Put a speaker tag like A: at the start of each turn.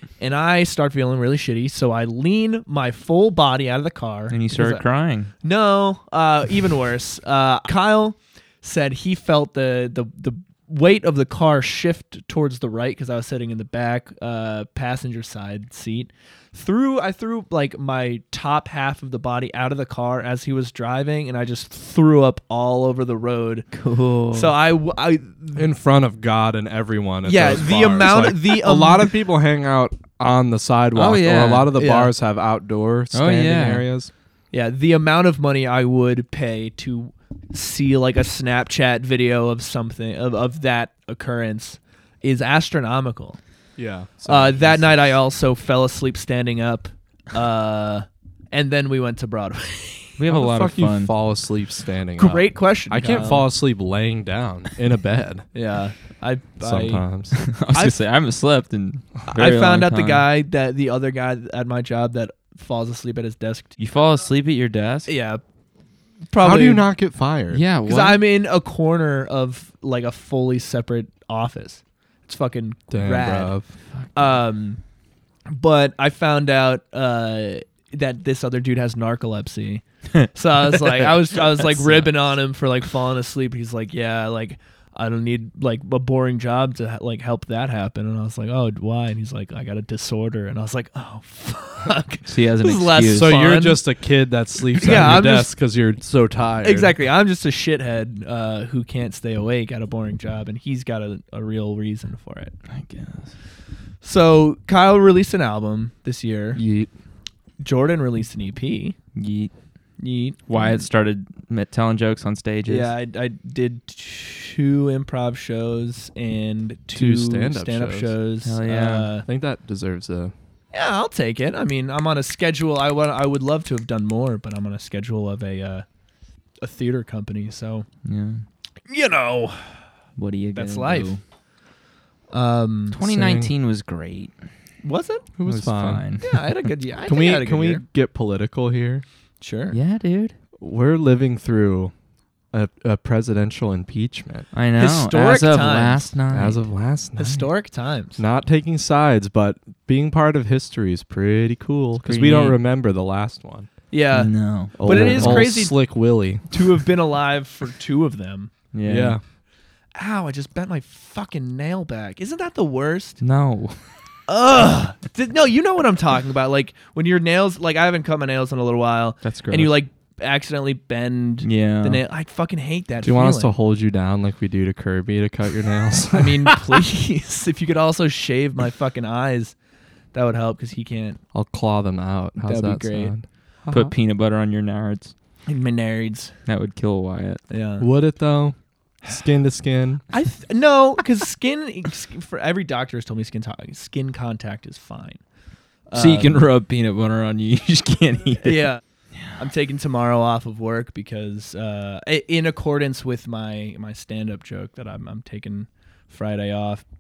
A: and I start feeling really shitty. So I lean my full body out of the car,
B: And you
A: because
B: started
A: I-
B: crying.
A: No, uh, even worse. Uh, Kyle said he felt the, the the weight of the car shift towards the right because I was sitting in the back uh, passenger side seat. Threw I threw like my top half of the body out of the car as he was driving, and I just threw up all over the road.
B: Cool.
A: So I, w- I-
C: in front of God and everyone. At
A: Yeah,
C: those
A: the
C: bars.
A: amount-
C: Like,
A: the
C: a lot
A: am-
C: of people hang out on the sidewalk.
B: Oh, yeah.
C: or a lot of the
A: Yeah. Oh,
C: bars have outdoor standing
B: yeah.
C: areas.
A: yeah, the amount of money I would pay to see like a Snapchat video of something of, of that occurrence is astronomical.
C: Yeah, so
A: Uh, that night, I also fell asleep standing up, uh, and then we went to Broadway.
B: we have
C: How
B: a
C: the
B: lot of
C: fuck you
B: fun.
C: fall asleep standing. up?
A: Great question.
C: I can't
A: Kyle.
C: fall asleep laying down in a bed.
A: Yeah, I I,
C: Sometimes
B: I was
A: I-
B: gonna say I haven't slept in. a
A: I
B: very
A: found
B: long
A: out the
B: time.
A: guy that the other guy at my job that falls asleep at his desk.
B: You fall asleep at your desk.
A: Yeah, probably.
C: how do you not get fired?
B: Yeah.
A: Because
B: what?
A: I'm in a corner of like a fully separate office. It's fucking
C: damn,
A: rad.
C: bruv.
A: Um, but I found out uh, that this other dude has narcolepsy. so I was like, I was, I was like ribbing on him for like falling asleep. He's like, yeah, like I don't need like a boring job to ha- like help that happen. And I was like, oh, why? And he's like, I got a disorder. And I was like, oh, fuck.
B: So he has an
A: This is last
B: excuse.
C: So you're
A: fun.
C: just a kid that sleeps
A: Yeah,
C: at
A: I'm
C: your
A: just-
C: desk because you're so tired.
A: exactly. I'm just a shithead uh, who can't stay awake at a boring job, and he's got a, a real reason for it.
B: I guess.
A: So Kyle released an album this year.
C: Yeet.
A: Jordan released an EP.
B: Yeet.
A: Yeet.
B: Wyatt started m- telling jokes on stages.
A: Yeah, I, I did two improv shows and two,
C: Two stand-up
A: stand-up shows.
B: Hell yeah.
A: Uh,
C: I think that deserves a.
A: yeah, I'll take it. I mean, I'm on a schedule. I wa- I would love to have done more, but I'm on a schedule of a uh, a theater company, so
B: Yeah.
A: you know.
B: What do you?
A: That's
B: gonna
A: life.
B: do?
A: Um,
B: 2019 was great.
A: was it?
C: It was,
B: fine.
A: Yeah, I had a good year. I
C: Can
A: think I had a
C: we can
A: good
C: we
A: year.
C: get political here?
A: Sure.
B: yeah, dude.
C: We're living through a, a presidential impeachment
B: I know.
A: Historic
B: as of
A: times.
B: last night.
C: as of last night.
A: Historic times.
C: Not taking sides, but being part of history is pretty cool because
B: pretty
C: we don't
B: neat.
C: remember the last one.
A: Yeah.
C: Mm.
B: no.
A: But it
C: Old-
A: is
C: old
A: crazy-
C: Slick Willie.
A: To have been alive for two of them.
B: Yeah.
A: Ow, I just bent my fucking nail back. Isn't that the worst?
B: No.
A: Ugh. Did- no, you know what I'm talking about. Like when your nails, like I haven't cut my nails in a little while,
B: That's
A: and you like accidentally bend
B: Yeah.
A: the nail. I fucking hate that.
C: Do you want us to
A: feeling.
C: hold you down like we do to Kirby to cut your nails?
A: I mean, please, if you could also shave my fucking eyes, that would help because he can't.
C: I'll claw them out. How's
A: That'd
C: that
A: be great. Uh-huh.
C: sound?
B: Put peanut butter on your nards.
A: Menards.
B: That would kill Wyatt.
A: Yeah.
C: Would it though? Skin to skin.
A: I th- no, because skin for every doctor has told me skin to- skin contact is fine.
B: so you
A: Um,
B: can rub peanut butter on you. You just can't eat it.
A: yeah. I'm taking tomorrow off of work because, uh, i- in accordance with my my stand up joke that I'm I'm taking Friday off